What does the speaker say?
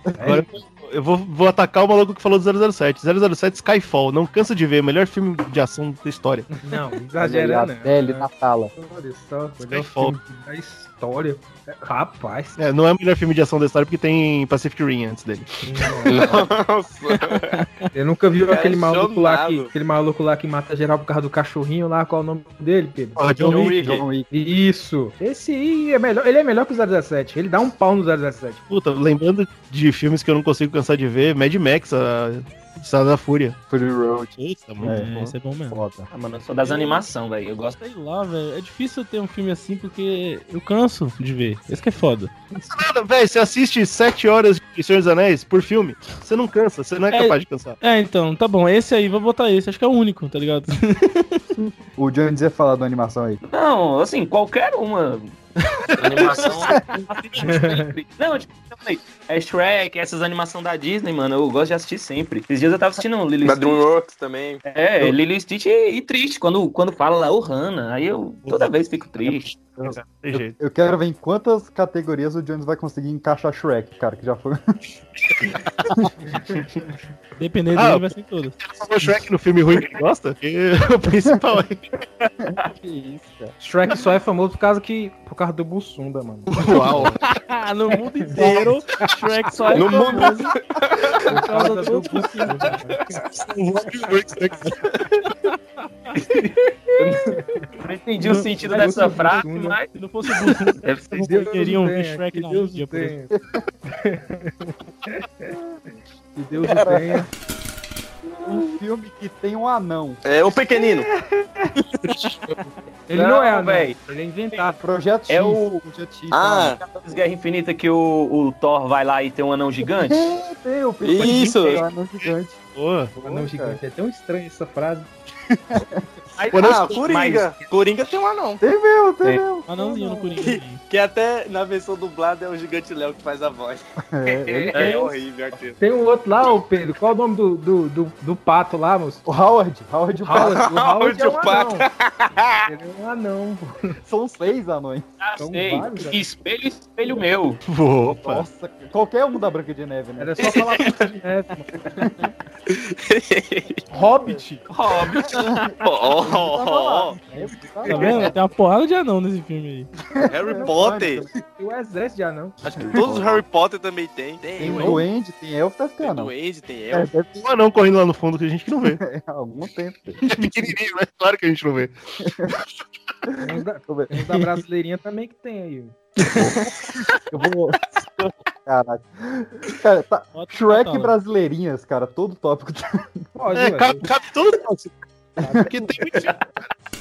Agora eu vou, vou atacar o maluco que falou do 007. 007 Skyfall. Não cansa de ver. Melhor filme de ação da história. Não, Olha aí, exagera a não. pele na sala. Olha só, melhor Skyfall. filme da história. Rapaz, É, não é o melhor filme de ação da história porque tem Pacific Rim antes dele. Nossa. eu nunca vi Cara, aquele maluco lá que chonado. aquele maluco lá que mata geral por causa do cachorrinho lá, qual é o nome dele, Pedro? Ah, John Wick. John Wick. Isso. Esse aí é melhor, ele é melhor que o 017. Ele dá um pau no 017. Puta, lembrando de filmes que eu não consigo cansar de ver, Mad Max, a Estrada da Fúria. Free Road. Puta, muito É, bom. esse é bom mesmo. Foda. Ah, mano, eu sou das animação, velho. Eu gosto. Sei lá, velho. É difícil ter um filme assim porque eu canso de ver. Isso que é foda. Nada, velho, você assiste 7 horas de Senhor dos Anéis por filme, você não cansa, você não é É. capaz de cansar. É, então, tá bom. Esse aí, vou botar esse. Acho que é o único, tá ligado? O Johnny dizia falar da animação aí. Não, assim, qualquer uma. Animação. sempre. Não, tipo, eu falei, é Shrek, essas animações da Disney, mano, eu gosto de assistir sempre. Esses dias eu tava assistindo um Lilo e Da Stitch. DreamWorks também. É, Lilo e Stitch e, e triste. Quando, quando fala lá o Hannah, aí eu toda vez fico triste. Tem jeito. Eu quero ver em quantas categorias o Jones vai conseguir encaixar Shrek, cara, que já foi. Dependendo Ah, dele, vai ser todo. O Shrek no filme ruim que ele gosta? Porque o principal é Que isso, cara. Shrek só é famoso por causa que por causa do Bussunda, mano. uau. Ah, no mundo inteiro, Shrek só é No famoso por Por causa causa do do Bussunda. Eu não entendi o sentido né? dessa frase, mas Se não fosse o Bussunda, deve ser. vocês É, Deus queriam o ver tenha, Shrek que na Deus Índia, o por exemplo. tenha. Que Deus o tenha. Um filme que tem um anão. É o pequenino. Ele não, é, velho. Não, véi. Ele é inventado. Projeto X. É o- Projeto X. tá Ah, Guerra Infinita que o, o Thor vai lá e tem um anão gigante. É, tem o Peter Ah, Isso. Pan, tem um anão gigante. Boa. Ah, O anão gigante. É tão estranha essa frase. aí, Quando eu ah, escuto Coringa. Coringa tem um anão. Tem meu, tem Tem. meu. Ah, não, não, no Coringa. Que até na versão dublada é o gigante Léo que faz a voz. É, ele- É, horrível aquilo. Tem um outro lá, ô Pedro. Qual é o nome do, do, do, do pato lá, moço? O Howard, Howard e o Pato. Howard, o Howard é um O pato. anão. Ele é um anão. pô. São seis anões. Ah, Então sei. vai, velho. Espelho, espelho meu. Opa. Nossa, qualquer um da Branca de Neve, né? Era só falar. É, Hobbit? Hobbit. Ó, ó, ó. né? Tá vendo? Tem uma porrada de anão nesse filme aí. Harry Potter. E o um exército de anão. Acho que todos os Harry Potter também tem. Tem um duende, tem elfo, tá Tem ficando. Duende, tem É, Elf. deve Um anão correndo lá no fundo que a gente não vê. ter há algum tempo. É pequenininho, né? Claro que a gente não vê. Tem uns da, tem uns da brasileirinha também que tem aí. Eu vou. Caraca. Cara, tá... Bota no Shrek catálogo. brasileirinhas, cara, todo tópico. Pode, É, ué. cabe, cabe todo mundo. assim. Porque tem muito filme.